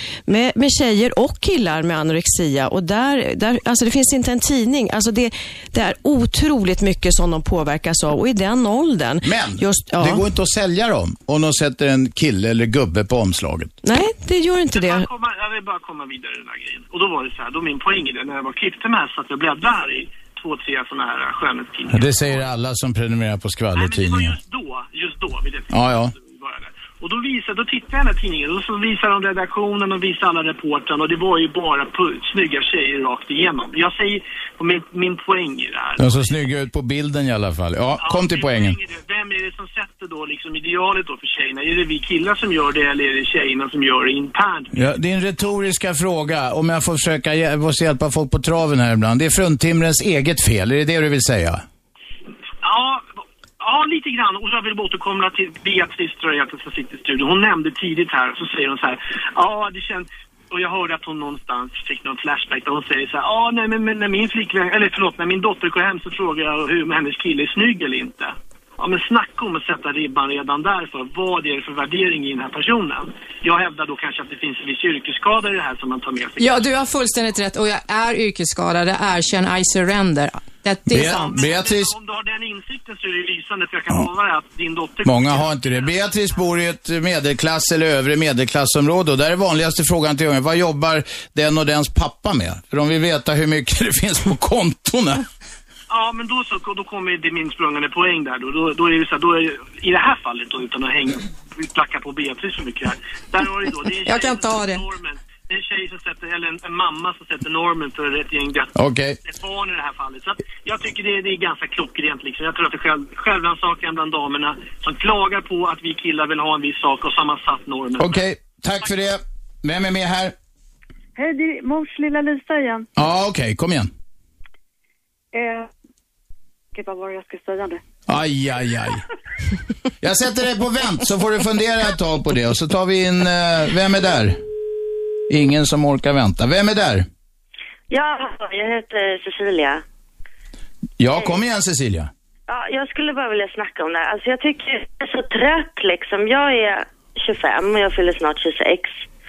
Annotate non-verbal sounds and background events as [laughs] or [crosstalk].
med, med tjejer och killar med anorexia och där, där, alltså det finns inte en tidning. Alltså det, det är otroligt mycket som de påverkas av och i den åldern. Men just, ja. det går inte att sälja dem om de sätter en kille eller gubbe på omslaget. Nej, det gör inte det. Jag, komma, jag vill bara komma vidare i den här grejen. Och då var det så här, då min poäng i det, när jag var klippte med så att jag bläddrade i två, tre sådana här skönhetstidningar. Det säger alla som prenumererar på skvallertidningar. Just då, just då vid det Ja, ja. Och då, visar, då tittar jag i den här tidningen och så visar de redaktionen och visar alla reportrarna och det var ju bara snygga tjejer rakt igenom. Jag säger min, min poäng i det här. De såg snygga ut på bilden i alla fall. Ja, kom till poängen. Vem är det som sätter då liksom idealet då för tjejerna? Är det vi killar som gör det eller är det tjejerna som gör det internt? Ja, det är en retoriska fråga, om jag får försöka hj- måste hjälpa folk på traven här ibland. Det är fruntimmerens eget fel, är det det du vill säga? Ja, ja, lite grann. Och så vill jag återkomma till Beatrice, tror jag heter, som sitter i studion. Hon nämnde tidigt här, så säger hon så här, ja, det känns... Och jag hörde att hon någonstans fick någon flashback där hon säger så här, ja, nej, men, men när min flickvän, eller förlåt, när min dotter går hem så frågar jag hur hennes kille är snygg eller inte. Ja, men snacka om att sätta ribban redan där för vad är det för värdering i den här personen? Jag hävdar då kanske att det finns en viss yrkesskada i det här som man tar med sig. Ja, du har fullständigt rätt och jag är yrkesskadad. Erkänn, I surrender. Det, det är sant. Beatrice, Om du har den insikten så är det lysande, för jag kan lova dig att din dotter... många har inte det. Beatrice bor i ett medelklass eller övre medelklassområde och där är vanligaste frågan till unga, vad jobbar den och dens pappa med? För de vill veta hur mycket [laughs] det finns på kontona. Ja, men då, så, då kommer det min sprungande poäng där. Då, då, då är det så här, då är i det här fallet då, utan att hänga, placka på Beatrice för mycket här. Där har du då, det är Jag kan ta det. Normen. En tjej som sätter, eller en, en mamma som sätter normen för ett gäng döttrar. Okej. Ett barn i det här fallet. Så att jag tycker det, det är ganska klockrent liksom. Jag tror att det är själv, självrannsakan bland damerna som klagar på att vi killar vill ha en viss sak och så har man satt normen. Okej, tack för det. Vem är med här? Hej, det är mors lilla Lisa igen. Ja, okej, kom igen. Eh, gud, vad var det jag skulle säga nu? Aj, aj, aj. Jag sätter dig på vänt så får du fundera ett tag på det och så tar vi in, eh, vem är där? Ingen som orkar vänta. Vem är där? Ja, jag heter Cecilia. Ja, kom igen Cecilia. Ja, jag skulle bara vilja snacka om det här. Alltså jag tycker jag är så trött liksom. Jag är 25 och jag fyller snart 26.